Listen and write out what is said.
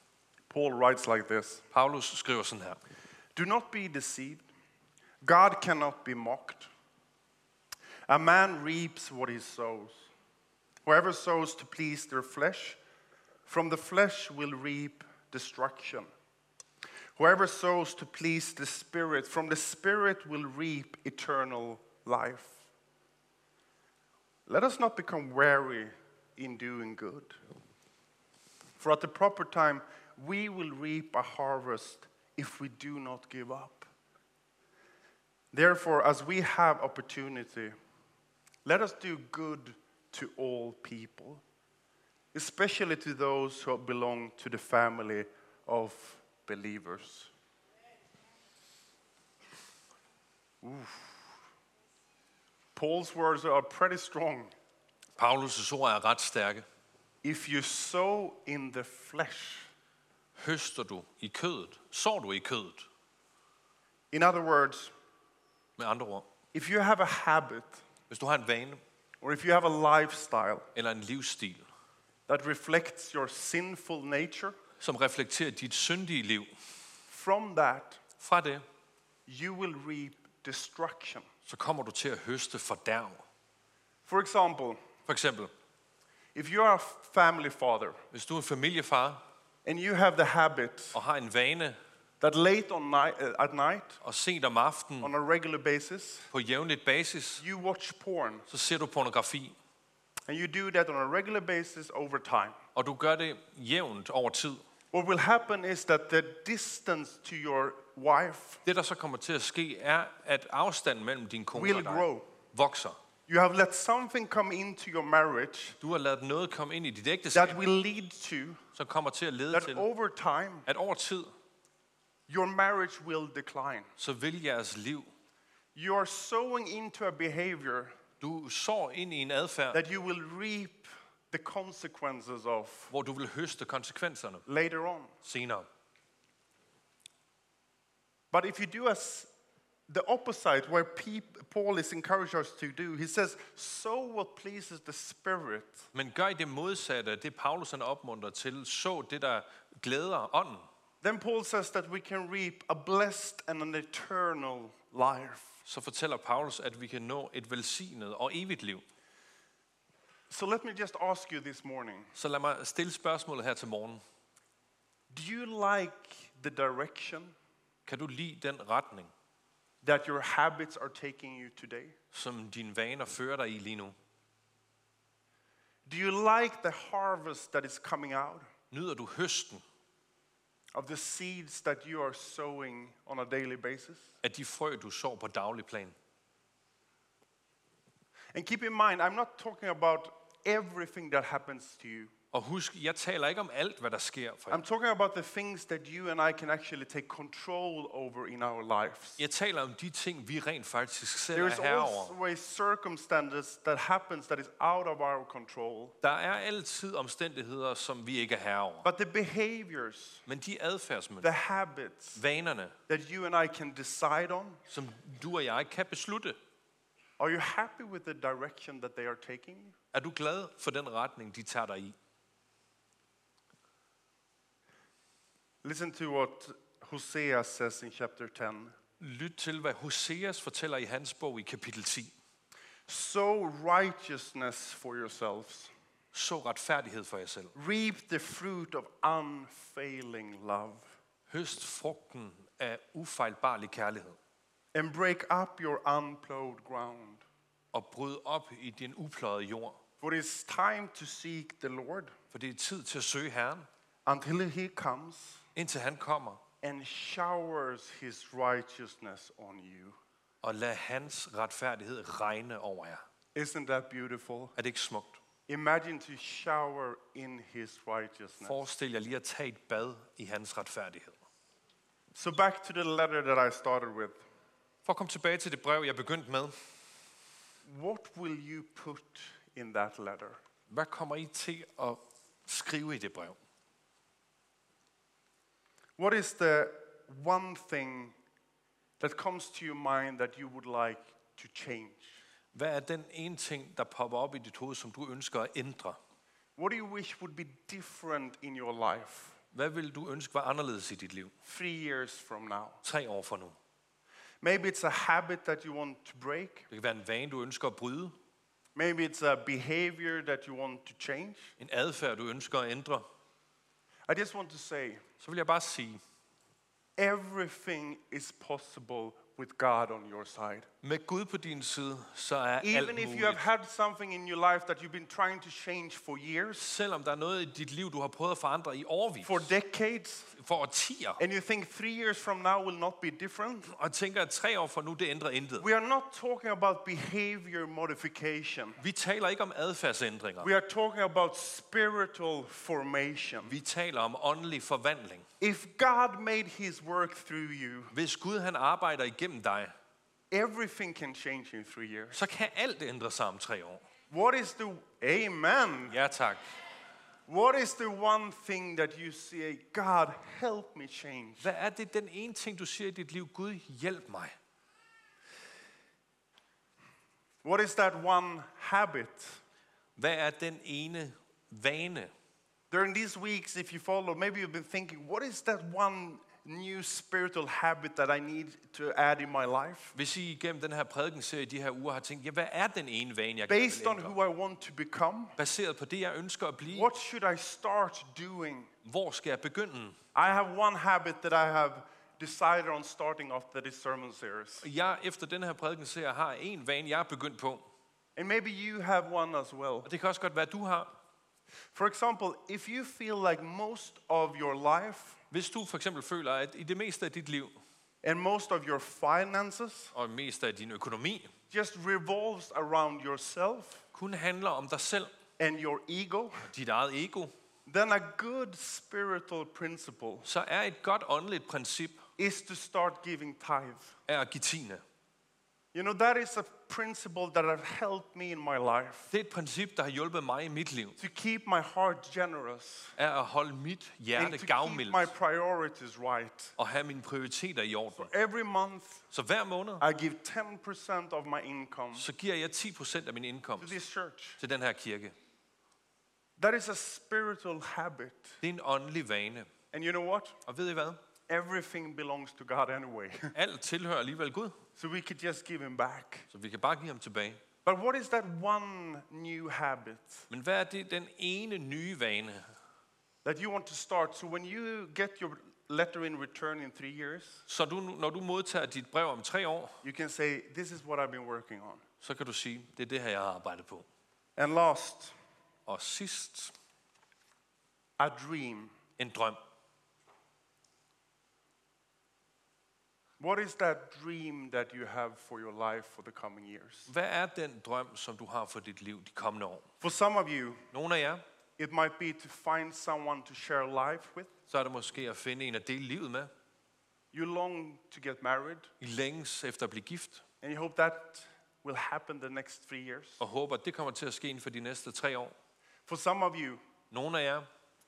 Paul writes like this Paulus skriver sådan her. Do not be deceived. God cannot be mocked. A man reaps what he sows. Whoever sows to please their flesh, from the flesh will reap destruction. Whoever sows to please the Spirit, from the Spirit will reap eternal life. Let us not become weary in doing good. For at the proper time, we will reap a harvest if we do not give up. Therefore, as we have opportunity, let us do good to all people, especially to those who belong to the family of believers. Oof. Paul's words are pretty strong. Paulus' ord er ret stærke. If you sow in the flesh, Høster du i kødet, sår du i kødet. in other words, Med andre ord, If you have a habit, Hvis du har en vane or if you have a lifestyle eller en livsstil, that reflects your sinful nature, som reflekterer dit syndige liv, from that fra det, you will reap destruction. så kommer du til at høste fordærv. For example, For eksempel, if you are a family father hvis du er en familiefar and you have the habit og har en vane that late on night, uh, at night og sent om aftenen on a regular basis på jævnligt basis, you watch porn så ser du pornografi, and you do that on a regular basis over time og du gør det jævnt over tid. What will happen is that the distance to your wife Det, der så kommer til at ske, er, at afstanden mellem din kone Will og dig grow. vokser. you have let something come into your marriage Du har ladet noget komme ind i dit that will lead to som kommer til at lede that til, over time at over tid, your marriage will decline så vil jeres liv, you are sowing into a behavior du sår ind i en adfærd, that you will reap the consequences of hvor du vil høste konsekvenserne later on senere. But if you do as the opposite, where Paul is encouraging us to do, he says, sow what pleases the Spirit, Men gør I det modsatte det, Paulus han opmuntrer til, så det, der glæder ånden. then Paul says that we can reap a blessed and an eternal life. Så fortæller Paulus, at vi kan nå et velsignet og evigt liv. So let me just ask you this morning Så lad mig stille spørgsmålet her til morgen. do you like the direction Kan du lide den retning, that your habits are taking you today? som dine vaner fører dig i lige nu? Do you like the harvest that is coming out Nyder du høsten of the seeds that you are sowing on a daily basis? af de frø, du sår på daglig plan? And keep in mind, I'm not talking about everything that happens to you. Og husk, jeg taler ikke om alt, hvad der sker for jer. I'm talking about the things that you and I can actually take control over in our lives. Jeg taler om de ting, vi rent faktisk selv There er is herover. always circumstances that happens that is out of our control. Der er altid omstændigheder, som vi ikke er herover. But the behaviors, Men de adfærdsmønstre, the habits vanerne, that you and I can decide on, som du og jeg kan beslutte, are you happy with the direction that they are taking er du glad for den retning, de tager dig i? Listen to what Hosea says in chapter 10. Lyt til, hvad Hoseas fortæller i hans bog i kapitel 10. Sow righteousness for yourselves. Så retfærdighed for jer selv. Reap the fruit of unfailing love. Høst frugten af ufejlbarlig kærlighed. And break up your unplowed ground. Og bryd op i din upløjede jord. For it's time to seek the Lord For det er tid til at søge Herren, until he comes indtil han kommer. and showers his righteousness on you. Og lad hans retfærdighed regne over jer. Isn't that beautiful? Er det ikke smukt? Imagine to shower in his righteousness. Forestil jer lige at tage et bad i hans retfærdighed. So back to the letter that I started with. For at komme tilbage til det brev, jeg begyndte med. What will you put in that letter? Hvad kommer I til at skrive i det brev? What is the one thing that comes to your mind that you would like to change? Hvad er den ene ting, der popper op i dit hoved, som du ønsker at ændre? What do you wish would be different in your life Hvad vil du ønske var anderledes i dit liv? three years from now? Tre år fra nu. Maybe it's a habit that you want to break. Det kan være en vane, du ønsker at bryde. Maybe it's a behavior that you want to change. En adfærd, du ønsker at ændre. I just want to say Så vil jeg bare sige, everything is possible with God on your side. Med Gud på din side, så er alt Even if you have muligt. had something in your life that you've been trying to change for years, Selvom der er noget i dit liv, du har prøvet at forandre i årvis, for decades, for årtier, and you think three years from now will not be different, og tænker, at tre år fra nu, det ændrer intet. we are not talking about behavior modification. Vi taler ikke om adfærdsændringer. We are talking about spiritual formation. Vi taler om åndelig forvandling. If God made his work through you, Hvis Gud han arbejder igennem dig, everything can change in three years. så kan alt ændre sig om tre år. What is the, amen. Ja tak. What is the one thing that you say, God, help me change? Hvad er det den ene ting, du siger i dit liv? Gud, hjælp mig. What is that one habit? Hvad er den ene vane? During these weeks, if you follow, maybe you've been thinking, what is that one new spiritual habit that I need to add in my life? Hvis I igennem den her prædikenserie de her uger har tænkt, ja, hvad er den ene vane, jeg Based on who I want to become, Baseret på det, jeg ønsker at blive, what should I start doing? hvor skal jeg begynde? I have one habit that I have decided on starting off the sermon series. Jeg, efter den her prædikenserie, har en vane, jeg er begyndt på. And maybe you have one as well. Og det kan også godt være, du har. For example, if you feel like most of your life Hvis du for eksempel føler, at i det meste af dit liv, and most of your finances og mest af din økonomi, just revolves around yourself kun handler om dig selv, and your ego, dit eget ego, then a good spiritual principle så er et godt åndeligt princip is to start giving tithe. er at give tiende. You know, that is a principle that has helped me in my life Det er et princip, der har hjulpet mig i mit liv, to keep my heart generous er at holde mit and hjerte to keep gavmildt my priorities right. og have mine prioriteter i orden. Every month, Så hver måned, I give 10% of my income så giver jeg 10% af min to indkomst this church. til den her kirke. That is a spiritual habit. Det er en åndelig vane. And you know what? Og ved I hvad? Everything belongs to God anyway. Alt tilhører alligevel Gud, so we could just give Him back. så vi kan bare give ham tilbage. But what is that one new habit Men hvad er det, den ene nye vane, that you want to start? So when you get your letter in return in three years, så du, når du modtager dit brev om tre år, you can say, This is what I've been working on. så kan du sige, det er det her, jeg har arbejdet på. And last, Og sidst, a dream. en drøm. What is that dream that you have for your life for the coming years? Hvad er den drøm, som du har for dit liv de kommende år? For some of you, Nogle af jer, it might be to find someone to share life with. så er det måske at finde en at dele livet med. You long to get married, I længes efter at blive gift, and you hope that will happen the next three years. og håber, at det kommer til at ske inden for de næste tre år. For some of you, Nogle af jer